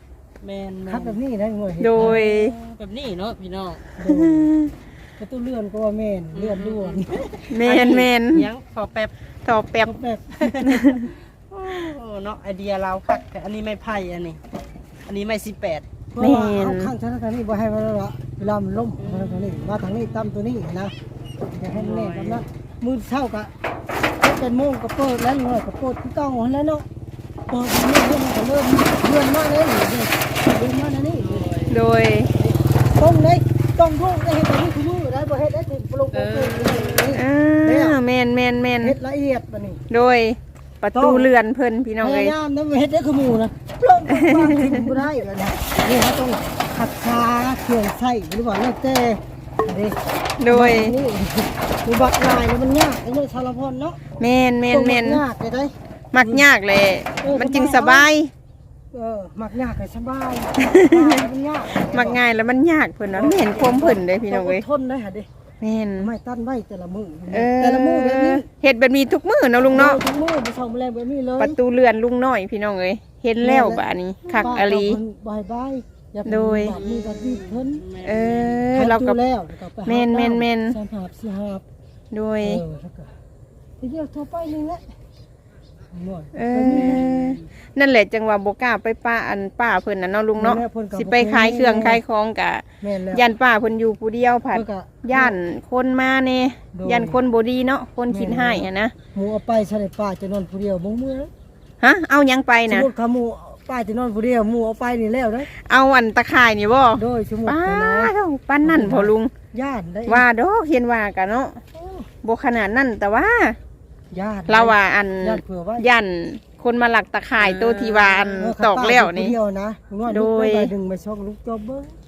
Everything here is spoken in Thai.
แม่นคัดแบบนี้นะงัวเห็นโดยแบบนี้เนาะพี่น้องประตูเลื่อนก็ว่าแม่นเลื่อนด่วนแม่นแม่นยังพอแป๊บต่อแป๊บแบบโอ้เนาะไอเดียเราคักแต่อันนี้ไม่ไผ่อันนี้ อันนี้ไม่สิบแปด เพราะว่าเอาข้างทางทางนี้บ่ให้มันละเวลามันล่มมาทางนี้มาทางนี้ตั้มตัวนี้นะอย่าให้มันแน่แบบนั้นมือเช้ากะเป็นโมงก็เปิดแล้วงัวก็เปิดที่ต้องหัวแล้วเนาะเปิดนี่เริ่มก็เริ่มเลื่อนมาเลยนี่เลื่อนมาแล้วนี่โดยตรงเลยต้องลูกได้เห็นแบบนี้คือลูกได้บ่เฮ็ดได้ถึงปลุกปลุกปลุกนี่อ่าแม่นแม่นแม่นเฮ็ดละเอียดบัดนี้โดยประตูเรือนเพิ่นพี่น้องพเอ้ยยายามนะไม่เฮ็ดได้คือหมู่นะปลุกปลุกปลุกทิ้งบ่ได้แล้วนะ นี่เขาต้องขัดขาเครื่องใช้หรือว่าแล้วแต่อันนี้โดยนี่อุบัติลายแล้วมันยากไอ้นี่ชาลพรเนาะแม่นแม่นแม่นต้องยากเลยได้มักยากเลย มันจึงสบายเออมักยากเลยสบายมันยากมักง่ายแล้วมันยากเพิ่นนะไม่เห็นความเพิ่นเลยพี่น้องเอ้ยทนได้หะเด้แม่นไม่ตั้นไว้แต่ละมือเออแต่ละมือแบบนี้เฮ็ดแบบนี้ทุกมื้อเนาะลุงเนาะทุกมือไปส่งแมลงแบบนี้เลยประตูเรือนลุงน้อยพี่น้องเอ้ย เห็นแล้วบาดนี้คักอลีบายบายอย่าไปโดยบาดมีบัดนี้เพิ่นเออเรากับดูแล้วเดี๋ยวก็ไปหาแม่นแม่นแม่นสามหาบสี่หาบโดยเออแล้วก็ไปเที่ยวทั่วไปนี่แหละหน่อยเออ นั่นแหละจังว่าบ่กล้าไปป้าอันป้าเพิ่นน่ะเนาะลุงเนาะแม่เพิ่นก็สิไปขายเครื่องขายของกะแม่นแล้วย่านป้าเพิ่นอยู่ผู้เดียวผัดเพิ่นก็ย่านคนมาแน่โดยย่านคนบ่ดีเนาะคนคิดให้อะนะหมูเอาไปใช่ได้ป้าจะนอนผู้เดียวบ่เมื่อ ฮะเอาหยังไปสมนะ มุติเขาหมูป้าจะนอนผู้เดียวหมูเอาไปนี่แล้วเด้อเอาอันตะข่ายนี่บ่โดยสมมุติป้านะเท่าปั้นนั่นพอลุง ญาติได้ว่าดอกเห็นว่ากันเนาะบ่ขนาดนั้นแต่ว่า ญาติเราว่าอันญาติเผื่อไว้ย่านคนมาหลักตะข่ายตัวที่ว่าอันเตอกแล้วนี่ป้าอยู่ผู้เดียวนะลุงน้อยโดลุกยไปดึงไปช่องลูกจอบเบิ้ง